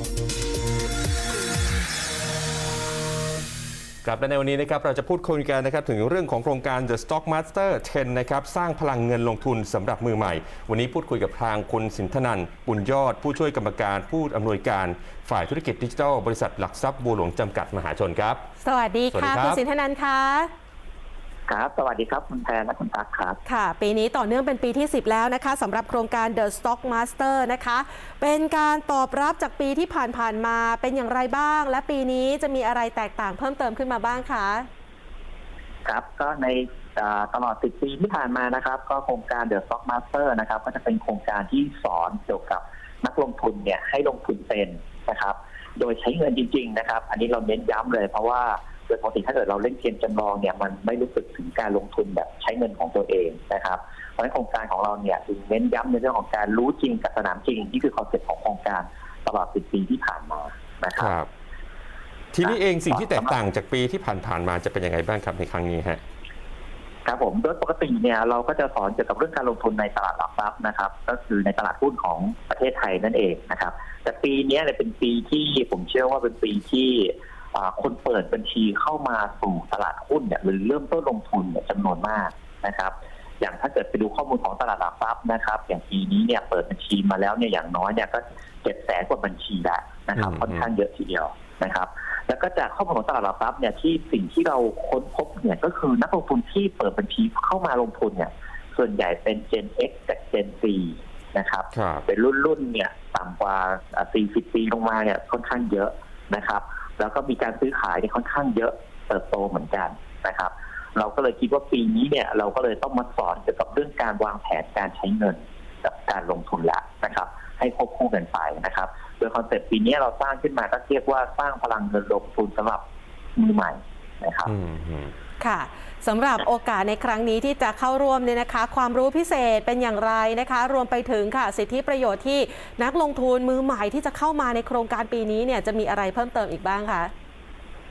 ครับและในวันนี้นะครับเราจะพูดคุยกันนะครับถึงเรื่องของโครงการ The Stock Master 10 นะครับสร้างพลังเงินลงทุนสำหรับมือใหม่ วันนี้พูดคุยกับทางคุณสินธนันท์ปุญยอด ผู้ช่วยกรรมการผู้อำนวยการฝ่ายธุรกิจดิจิทัล บริษัทหลักทรัพย์บัวหลวงจำกัดมหาชนครับ สวัสดีค่ะสวัสดีครับคุณสินธนันท์คะ ครับสวัสดีครับ คุณแพนและคุณตั๊กครับ ค่ะ ปีนี้ต่อเนื่องเป็นปีที่ 10 แล้วนะคะสำหรับโครงการ The Stock Master นะคะ เป็นการตอบรับจากปีที่ผ่านๆมาเป็นอย่างไรบ้าง และปีนี้จะมีอะไรแตกต่างเพิ่มเติมขึ้นมาบ้างคะครับก็ในอ่าตลอด 10 ปีที่ผ่านมานะครับ ก็โครงการ The Stock Master นะครับ ก็จะเป็นโครงการที่สอนเกี่ยวกับนักลงทุนเนี่ยให้ลงทุนเป็นนะครับ โดยใช้เงินจริง ๆ นะครับ อันนี้เราเน้นย้ำเลยเพราะว่า โดยปกติถ้าเกิดเราเล่นเกมจำลองเนี่ยมันไม่รู้สึกถึงการลงทุนแบบใช้เงินของตัวเองนะครับ เพราะฉะนั้นโครงการของเราเนี่ยจึงเน้นย้ำในเรื่องของการรู้จริงกับสนามจริงนี่คือคอนเซ็ปต์ของโครงการตลอด10ปีที่ผ่านมานะครับครับทีนี้เองสิ่งที่ครับแตกต่างจากปีที่ผ่านๆมาจะเป็นยังไงบ้างครับในครั้งนี้ฮะครับผมโดยปกติเนี่ยเราก็จะสอนเกี่ยวกับเรื่องการลงทุนในตลาดหลักทรัพย์นะครับ ก็คือในตลาดหุ้นของประเทศไทยนั่นเองนะครับ แต่ปีเนี้ยเนี่ยเป็นปีที่ผมเชื่อว่าเป็นปีที่อ่า คนเปิดบัญชีเข้ามาสู่ตลาดหุ้นเนี่ยหรือเริ่มต้นลงทุนเนี่ยจำนวนมากนะครับ อย่างถ้าเกิดไปดูข้อมูลของตลาดหลักทรัพย์นะครับ อย่างปีนี้เนี่ยเปิดบัญชีมาแล้วเนี่ยอย่างน้อยเนี่ยก็เจ็ดแสนกว่าบัญชีแล้วนะครับอืมค่อนข้างเยอะทีเดียวนะครับแล้วก็จากข้อมูลของตลาดหลักทรัพย์เนี่ยที่สิ่งที่เราค้นพบเนี่ยก็คือนักลงทุนที่เปิดบัญชีเข้ามาลงทุนเนี่ยส่วนใหญ่เป็น Gen X กับ Gen Z นะครับครับเป็นรุ่นรุ่นๆเนี่ยต่ำกว่าอ่า 40 ปีลงมาเนี่ยค่อนข้างเยอะนะครับ แล้วก็มีการซื้อขายเนี่ยค่อนข้างเยอะเติบโตเหมือนกันนะครับ เราก็เลยคิดว่าปีนี้เนี่ยเราก็เลยต้องมาสอนเกี่ยวกับเรื่องการวางแผนการใช้เงินกับการลงทุนแล้วนะครับ ให้ควบคู่กันไปนะครับ โดยคอนเซ็ปต์ปีนี้เราสร้างขึ้นมาก็เรียกว่าสร้างพลังเงินลงทุนสำหรับมือใหม่นะครับอืมอืมค่ะ สำหรับโอกาสในครั้งนี้ที่จะเข้าร่วมเนี่ยนะคะ ความรู้พิเศษเป็นอย่างไรนะคะ รวมไปถึงค่ะ สิทธิประโยชน์ที่นักลงทุนมือใหม่ที่จะเข้ามาในโครงการปีนี้เนี่ยจะมีอะไรเพิ่มเติมอีกบ้างคะ